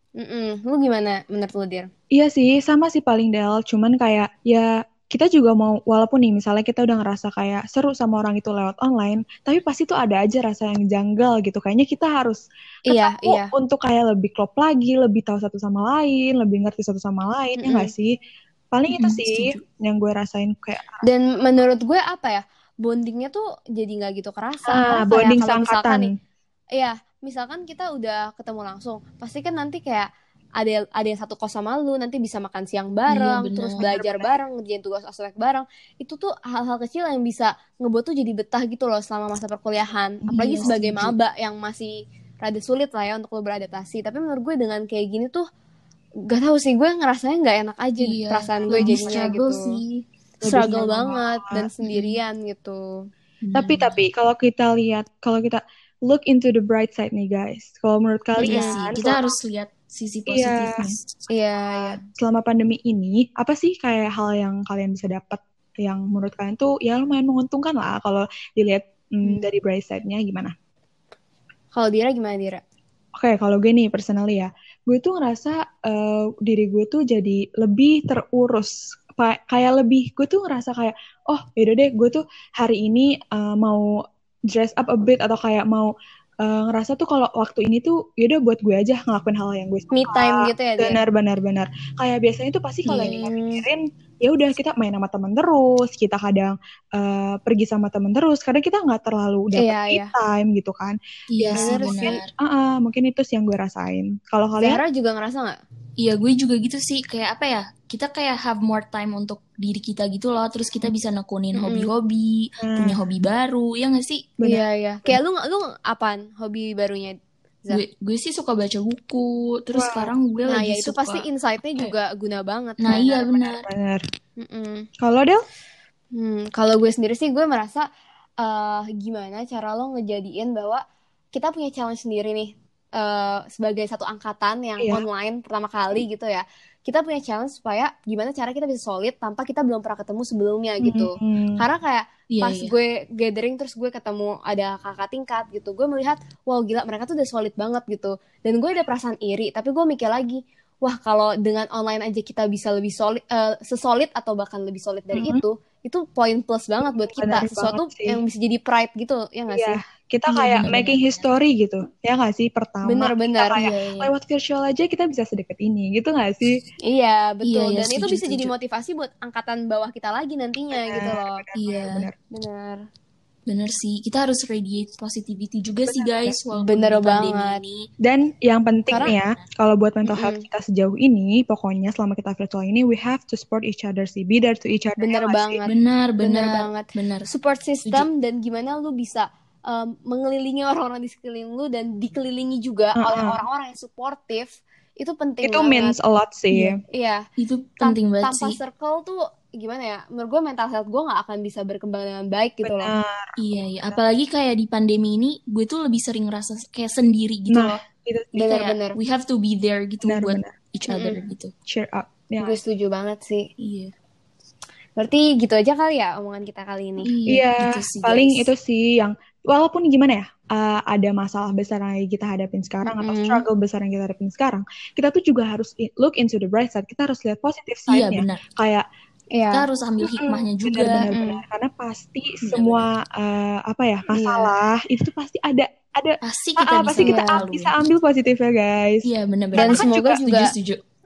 Mm-mm. Lu gimana menurut lu, Dir? Iya sih, sama sih paling Del. Cuman kayak ya kita juga mau walaupun nih misalnya kita udah ngerasa kayak seru sama orang itu lewat online, tapi pasti tuh ada aja rasa yang janggal gitu. Kayaknya kita harus Iya, oh, iya. untuk kayak lebih klop lagi, lebih tahu satu sama lain, lebih ngerti satu sama lain, ya nggak sih? Paling itu Mm-mm, sih setuju. yang gue rasain kayak Dan menurut gue apa ya bondingnya tuh jadi nggak gitu kerasa. ah, Karena kayak bonding kalau misalkan seangkatan. nih, iya misalkan kita udah ketemu langsung, pasti kan nanti kayak ada ada yang satu kos sama lu, nanti bisa makan siang bareng, Iya, bener. terus belajar Bener-bener. bareng, ngerjain tugas ospek bareng. Itu tuh hal-hal kecil yang bisa ngebuat tuh jadi betah gitu loh selama masa perkuliahan. Apalagi Iya, sebagai setuju. maba yang masih rada sulit lah ya untuk lo beradaptasi. Tapi menurut gue dengan kayak gini tuh gak tahu sih gue ngerasanya nggak enak aja Iya, perasaan gue Lebih jadinya struggle gitu sih. Lebih struggle sama. banget dan Hmm. Mm. sendirian gitu. Tapi Benar. tapi kalau kita lihat, kalau kita look into the bright side nih guys. Kalau menurut Iya kalian, sih, kita selama- harus lihat sisi Iya. positifnya. Iya, iya. selama pandemi ini apa sih kayak hal yang kalian bisa dapat yang menurut kalian tuh ya lumayan menguntungkan lah kalau dilihat mm, Hmm. dari bright side-nya gimana? Kalau Dira gimana Dira? Oke, kalau gue nih personally ya, gue tuh ngerasa eh, diri gue tuh jadi lebih terurus. Pa- kayak lebih, gue tuh ngerasa kayak, oh yaudah deh, gue tuh hari ini eh, mau dress up a bit atau kayak mau eh, ngerasa tuh kalau waktu ini tuh yaudah buat gue aja ngelakuin hal yang gue suka. Me time gitu ya Dir? Benar, benar, benar. Kayak biasanya tuh pasti kalau Iya. kita mikirin, ya udah kita main sama teman terus, kita kadang eh, pergi sama teman terus, kadang kita nggak terlalu dapat Iya, me iya. time gitu kan. Benar Iya sih, sih. mungkin, benar. ah, ah, mungkin itu sih yang gue rasain. Kalau kalian, eh, Zahra juga ngerasa nggak? Iya, gue juga gitu sih. Kayak apa ya? Kita kayak have more time untuk diri kita gitu loh. Terus kita bisa nekunin Mm-mm. hobi-hobi, nah, punya hobi baru, ya nggak sih? Benar. Iya iya. Kayak lu lu apaan hobi barunya? Zah. Gue, gue sih suka baca buku. Terus Iya. Wah. sekarang gue Nah lagi ya itu suka. pasti insight-nya juga guna banget. Nah, kan? iya benar. benar. Mm-mm. Kalau Del, Hmm, kalau gue sendiri sih gue merasa eh, gimana cara lo ngejadiin bahwa kita punya challenge sendiri nih eh, sebagai satu angkatan yang Iya. online pertama kali gitu ya. Kita punya challenge supaya gimana cara kita bisa solid tanpa kita belum pernah ketemu sebelumnya gitu. Mm-mm. Karena kayak Iya, pas iya. gue gathering terus gue ketemu ada kakak tingkat gitu gue melihat wow gila mereka tuh udah solid banget gitu dan gue ada perasaan iri tapi gue mikir lagi wah kalau dengan online aja kita bisa lebih solid eh, sesolid atau bahkan lebih solid dari Mhm. itu itu poin plus banget buat kita Benar sesuatu banget sih. yang bisa jadi pride gitu ya nggak Iya, sih kita Iya, kayak benar, making benar. history gitu, ya nggak sih? Pertama, Benar-benar. kita kayak Iya, iya. lewat virtual aja kita bisa sedekat ini, gitu nggak sih? iya betul Iya, iya, dan itu setuju, bisa jadi setuju. motivasi buat angkatan bawah kita lagi nantinya gitu loh Iya, Nah, Benar. benar bener sih. Kita harus radiate positivity juga sih, guys. Walaupun Bener di pandemi banget. ini. Dan yang penting Karena- nih ya, kalau buat mental health Mm-mm. kita sejauh ini, pokoknya selama kita virtual ini, we have to support each other sih, be there to each other. benar ya nggak sih? banget Benar, benar benar. banget Benar. support system dan gimana lu bisa um, mengelilingi orang-orang di sekeliling lu dan dikelilingi juga Uh-uh. oleh orang-orang yang suportif itu penting Itu banget. means a lot sih. Iya. Iya, Itu tan- penting banget tanpa sih. circle tuh gimana ya? Menurut gue mental health gue nggak akan bisa berkembang dengan baik gitu loh. Benar. Iya, iya. Apalagi kayak di pandemi ini, gue tuh lebih sering ngerasa kayak sendiri gitu Nah, loh. Itu sih. Jadi Benar, kayak benar. we have to be there gitu Benar, buat benar. each other gitu. Cheer up. Ya. Gue setuju banget sih. Iya. Berarti gitu aja kali ya omongan kita kali ini. Iya, gitu sih, paling guys. itu sih yang walaupun gimana ya, uh, ada masalah besar yang kita hadapin sekarang atau Mm-mm. struggle besar yang kita hadapin sekarang, kita tuh juga harus i- look into the bright side. Kita harus lihat positif Iya side-nya. benar. Kayak Kita Iya. harus ambil hikmahnya juga. Iya, benar-benar Mm. ya. benar. karena pasti semua uh, apa ya masalah itu tuh pasti ada ada Pasti Ah, Iya. kita ah, bisa pasti kita am- melalui. bisa ambil positifnya guys. Iya benar-benar. Dan Karena kan semoga juga- juga, setuju setuju.